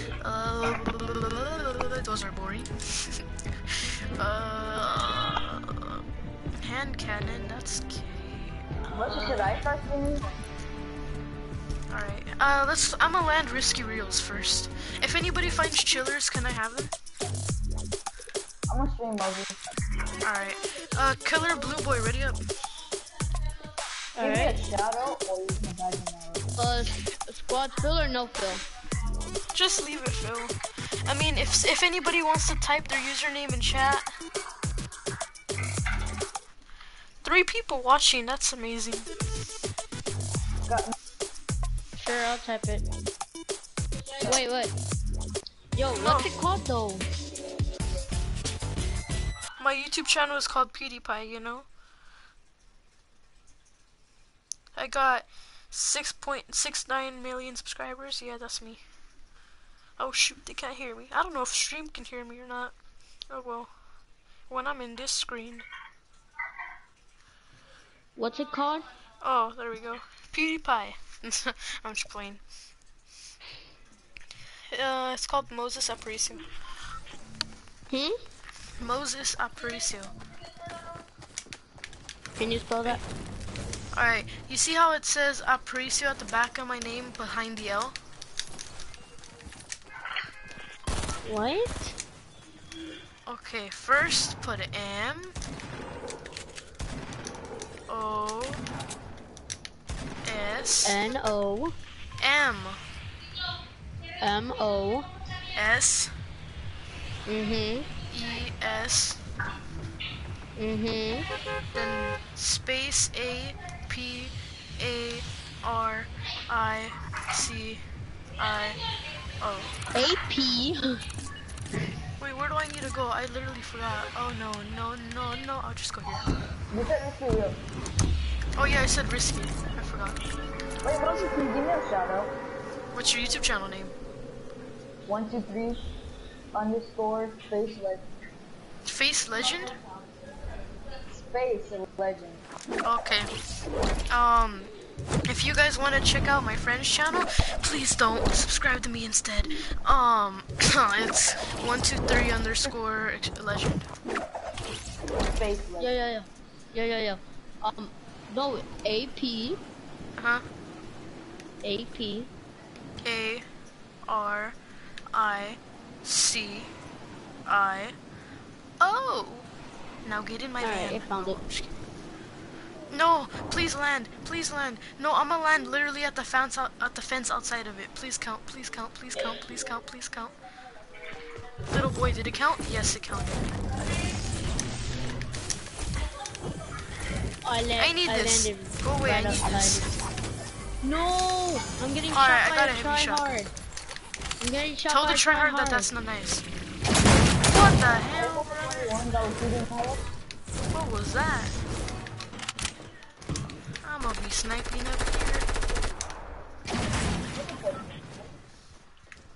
Uh, those are boring. uh, hand cannon, that's okay. What should I start doing? Alright, uh, let's, I'm gonna land risky reels first. If anybody finds chillers, can I have them? I'm gonna stream. Alright, uh, Killer Blue Boy, ready up. Give me a shout out or you can guys know. Uh, squad fill or no fill? Just leave it, Phil. I mean, if, if anybody wants to type their username in chat. Three people watching, that's amazing. Got Sure, I'll type it. Wait, wait. Yo, what's it called though? My YouTube channel is called PewDiePie, you know? I got 6.69 million subscribers. Yeah, that's me. Oh shoot, they can't hear me. I don't know if stream can hear me or not. Oh well. When I'm in this screen. What's it called? Oh, there we go. PewDiePie. I'm just playing. Uh, it's called Moses Aparicio. Hmm? Moses Aparicio. Can you spell that? Alright, you see how it says Aparicio at the back of my name behind the L? What? Okay, first put M O S N O M M O. S Mhm. E S Mm-hmm. then space A P A R I C I O. AP. Wait, where do I need to go? I literally forgot. Oh no, no, no, no. I'll just go here. You said. Oh yeah, I said risky. I forgot. Wait, Moses, can you give me a shout out? What's your YouTube channel name? One, two, three, underscore, face legend. Face Legend? Space, legend. Okay. Um, if you guys want to check out my friend's channel, please don't subscribe to me instead. Um, it's one two three underscore legend. Space, Yeah, legend. yeah, yeah. Yeah, yeah, yeah. Um, no, AP. Huh? AP. A R I C I O. Now get in my Alright, I found it. No, please land. Please land. No, I'm gonna land literally at the fence out, at the fence outside of it. Please count. Please count. Please count. Please count. Please count. Little boy, did it count? Yes, it counted. I, la- I need this. Go away, I right need this. outside. No, I'm getting Alright, I shot got by a a heavy shot. tryhard. I'm getting shot Tell by the a tryhard that that's not nice. What the hell? One that was shooting at us. What was that? I'm gonna be sniping up here.